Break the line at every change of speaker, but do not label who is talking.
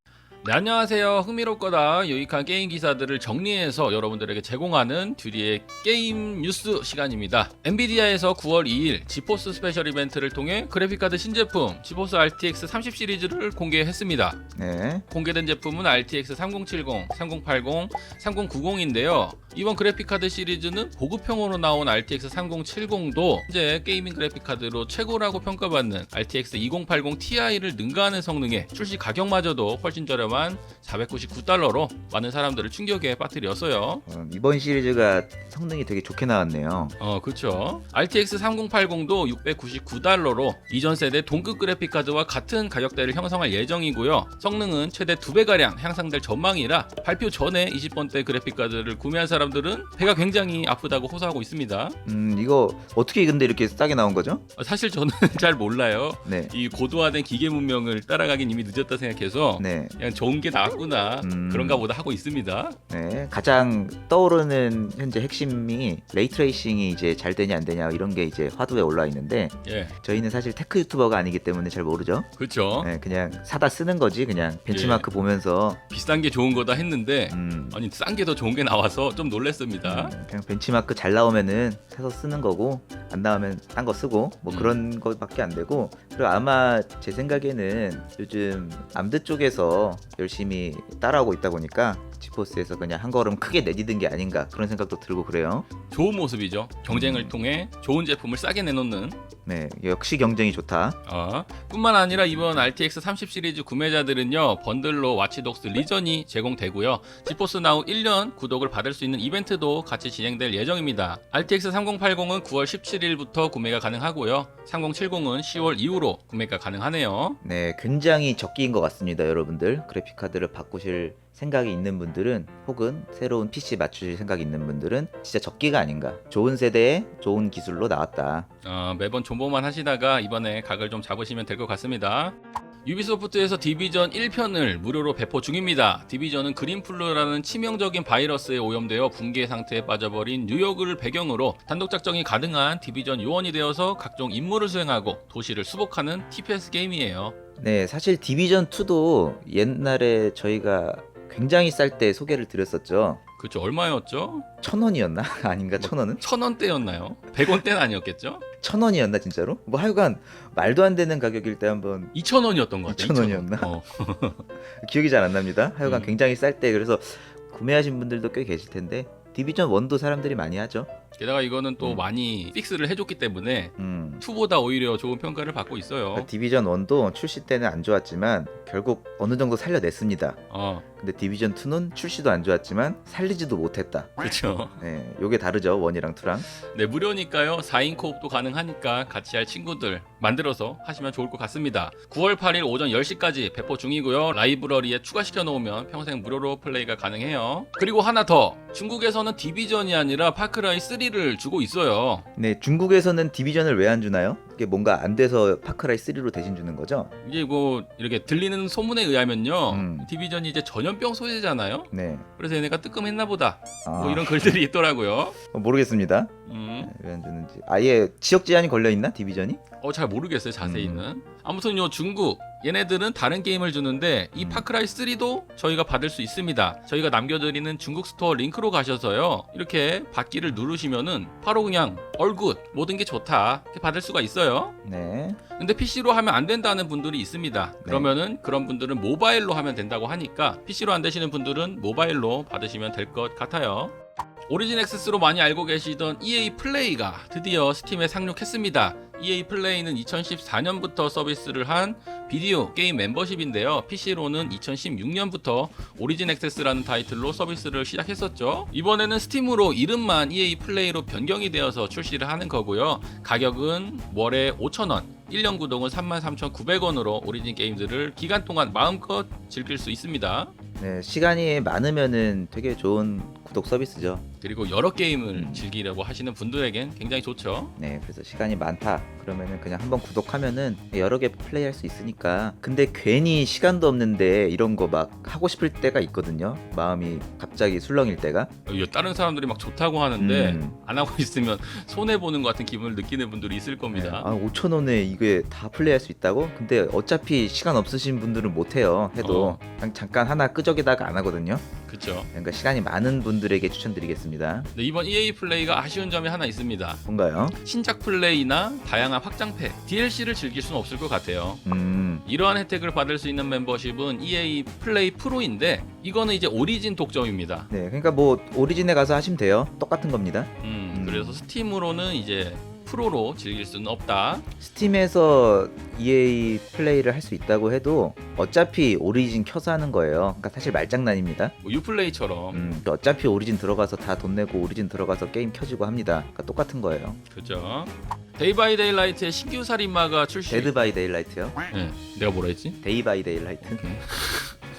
네 안녕하세요. 흥미롭거다. 유익한 게임 기사들을 정리해서 여러분들에게 제공하는 듀리의 게임 뉴스 시간입니다. 엔비디아에서 9월 2일 지포스 스페셜 이벤트를 통해 그래픽카드 신제품 지포스 RTX 30 시리즈를 공개했습니다.
네,
공개된 제품은 RTX 3070, 3080, 3090인데요. 이번 그래픽카드 시리즈는 보급형으로 나온 RTX 3070도 현재 게이밍 그래픽카드로 최고라고 평가받는 RTX 2080 Ti를 능가하는 성능에 출시 가격마저도 훨씬 저렴한 499달러로 많은 사람들을 충격에 빠뜨렸어요.
어, 이번 시리즈가 성능이 되게 좋게 나왔네요.
어, 그렇죠. RTX 3080도 699달러로 이전 세대 동급 그래픽카드와 같은 가격대를 형성할 예정이고요. 성능은 최대 2배 가량 향상될 전망이라 발표 전에 20번대 그래픽카드를 구매한 사람 들은 배가 굉장히 아프다고 호소하고 있습니다.
음, 이거 어떻게 근데 이렇게 싸게 나온 거죠?
어, 사실 저는 잘 몰라요.
네,
이 고도화된 기계 문명을 따라가긴 이미 늦었다 생각해서
네,
그냥 좋은 게 나왔구나
음.
그런가 보다 하고 있습니다.
네. 가장 떠오르는 현재 핵심이 레이트레이싱이 이제 잘 되냐 안 되냐 이런 게 이제 화두에 올라 있는데
예,
저희는 사실 테크 유튜버가 아니기 때문에 잘 모르죠.
그렇죠.
네, 그냥 사다 쓰는 거지 그냥 벤치마크 보면서
비싼 게 좋은 거다 했는데
음,
아니 싼 게 더 좋은 게 나와서 좀 놀랐습니다.
음, 그냥 벤치마크 잘 나오면은 사서 쓰는 거고 안 나오면 딴 거 쓰고 뭐
음.
그런 것밖에 안 되고 그리고 아마 제 생각에는 요즘 암드 쪽에서 열심히 따라오고 있다 보니까 지포스에서 그냥 한 걸음 크게 내디딘 게 아닌가 그런 생각도 들고 그래요.
좋은 모습이죠. 경쟁을
음.
통해 좋은 제품을 싸게 내놓는.
네, 역시 경쟁이 좋다.
어. 뿐만 아니라 이번 RTX 30 시리즈 구매자들은요 번들로 와치독스 리전이 제공되고요. 지포스 나우 1년 구독을 받을 수 있는 이벤트도 같이 진행될 예정입니다. RTX 3080은 9월 17일부터 구매가 가능하고요. 3070은 10월 이후로 구매가 가능하네요.
네, 굉장히 적기인 것 같습니다, 여러분들. 그래픽 카드를 바꾸실 생각이 있는 분들은 혹은 새로운 PC 맞추실 생각이 있는 분들은 진짜 적기가 아닌가. 좋은 세대에 좋은 기술로 나왔다.
어, 매번 존버만 하시다가 이번에 각을 좀 잡으시면 될 것 같습니다. 유비소프트에서 디비전 1편을 무료로 배포 중입니다. 디비전은 그린플루라는 치명적인 바이러스에 오염되어 붕괴 상태에 빠져버린 뉴욕을 배경으로 단독 작전이 가능한 디비전 요원이 되어서 각종 임무를 수행하고 도시를 수복하는 TPS 게임이에요.
네, 사실 디비전 2도 옛날에 저희가 굉장히 쌀 때 소개를 드렸었죠.
그쵸 얼마였죠?
천 원이었나? 아닌가?
뭐-
천 원은?
천 원대였나요? 백 원대는 아니었겠죠?
천 원이었나 진짜로? 뭐 하여간 말도 안 되는 가격일 때 한번
이천 원이었던 것 같아요.
2,000 원이었나?
어.
기억이 잘 안 납니다. 하여간
음.
굉장히 쌀 때 그래서 구매하신 분들도 꽤 계실 텐데 디비전 1도 사람들이 많이 하죠.
게다가 이거는 또
음.
많이 픽스를 해줬기 때문에
음.
2보다 오히려 좋은 평가를 받고 있어요.
그러니까 디비전 1도 출시 때는 안 좋았지만 결국 어느 정도 살려냈습니다.
어,
근데 디비전 2는 출시도 안 좋았지만 살리지도 못했다.
그렇죠.
네, 요게 다르죠. 1이랑 2랑.
네, 무료니까요. 4인 코업도 가능하니까 같이 할 친구들 만들어서 하시면 좋을 것 같습니다. 9월 8일 오전 10시까지 배포 중이고요. 라이브러리에 추가시켜 놓으면 평생 무료로 플레이가 가능해요. 그리고 하나 더. 중국에서는 디비전이 아니라 파크라이 3를 주고 있어요.
네, 중국에서는 디비전을 왜 안 주나요? 그게 뭔가 안 돼서 파크라이 3로 대신 주는 거죠?
이게 뭐 이렇게 들리는 소문에 의하면요.
음.
디비전이 이제 전염병 소재잖아요.
네.
그래서 얘네가 뜨끔했나 보다.
아,
뭐 이런 글들이 있더라고요.
어, 모르겠습니다.
음.
네, 왜안 주는지. 아예 지역 제한이 걸려 있나? 디비전이?
어 잘 모르겠어요
음.
자세히는 아무튼 요 중국 얘네들은 다른 게임을 주는데 이
음.
파크라이 3도 저희가 받을 수 있습니다. 저희가 남겨드리는 중국 스토어 링크로 가셔서요. 이렇게 받기를 누르시면은 바로 그냥 얼굿 모든 게 좋다 이렇게 받을 수가 있어요.
네.
근데 PC로 하면 안 된다는 분들이 있습니다. 그러면은 그런 분들은 모바일로 하면 된다고 하니까 PC로 안 되시는 분들은 모바일로 받으시면 될 것 같아요 오리진 액세스로 많이 알고 계시던 EA 플레이가 드디어 스팀에 상륙했습니다. EA 플레이는 2014년부터 서비스를 한 비디오 게임 멤버십인데요. PC로는 2016년부터 오리진 액세스라는 타이틀로 서비스를 시작했었죠. 이번에는 스팀으로 이름만 EA 플레이로 변경이 되어서 출시를 하는 거고요. 가격은 월에 5,000원, 1년 구독은 33,900원으로 오리진 게임들을 기간 동안 마음껏 즐길 수 있습니다.
네, 시간이 많으면은 되게 좋은 구독 서비스죠.
그리고 여러 게임을
음.
즐기려고 하시는 분들에겐 굉장히 좋죠.
네, 그래서 시간이 많다. 그러면은 그냥 한번 구독하면은 여러 개 플레이할 수 있으니까. 근데 괜히 시간도 없는데 이런 거 막 하고 싶을 때가 있거든요. 마음이 갑자기 술렁일 때가.
어, 다른 사람들이 막 좋다고 하는데
음.
안 하고 있으면 손해 보는 것 같은 기분을 느끼는 분들이 있을
네,
겁니다.
아, 5천 원에 이게 다 플레이할 수 있다고? 근데 어차피 시간 없으신 분들은 못 해요. 해도
어.
그냥 잠깐 하나 끄적이다가 안 하거든요.
그렇죠.
그러니까 시간이 많은 분들에게 추천드리겠습니다.
근데 이번 EA 플레이가 아쉬운 점이 하나 있습니다.
뭔가요?
신작 플레이나 다양한 확장팩, DLC를 즐길 수는 없을 것 같아요.
음,
이러한 혜택을 받을 수 있는 멤버십은 EA 플레이 프로인데 이거는 이제 오리진 독점입니다.
네, 그러니까 뭐 오리진에 가서 하시면 돼요. 똑같은 겁니다.
음,
음.
그래서 스팀으로는 이제 프로로 즐길 수는 없다.
스팀에서 EA 플레이를 할 수 있다고 해도 어차피 오리진 켜서 하는 거예요. 그러니까 사실 말장난입니다.
뭐 유플레이처럼
음, 어차피 오리진 들어가서 다 돈 내고 오리진 들어가서 게임 켜지고 합니다. 그러니까 똑같은 거예요.
그죠. 데이 바이 데일라이트의 신규 살인마가 출시.
데드 바이 데일라이트요?
네, 내가 뭐라 했지?
데이 바이 데일라이트.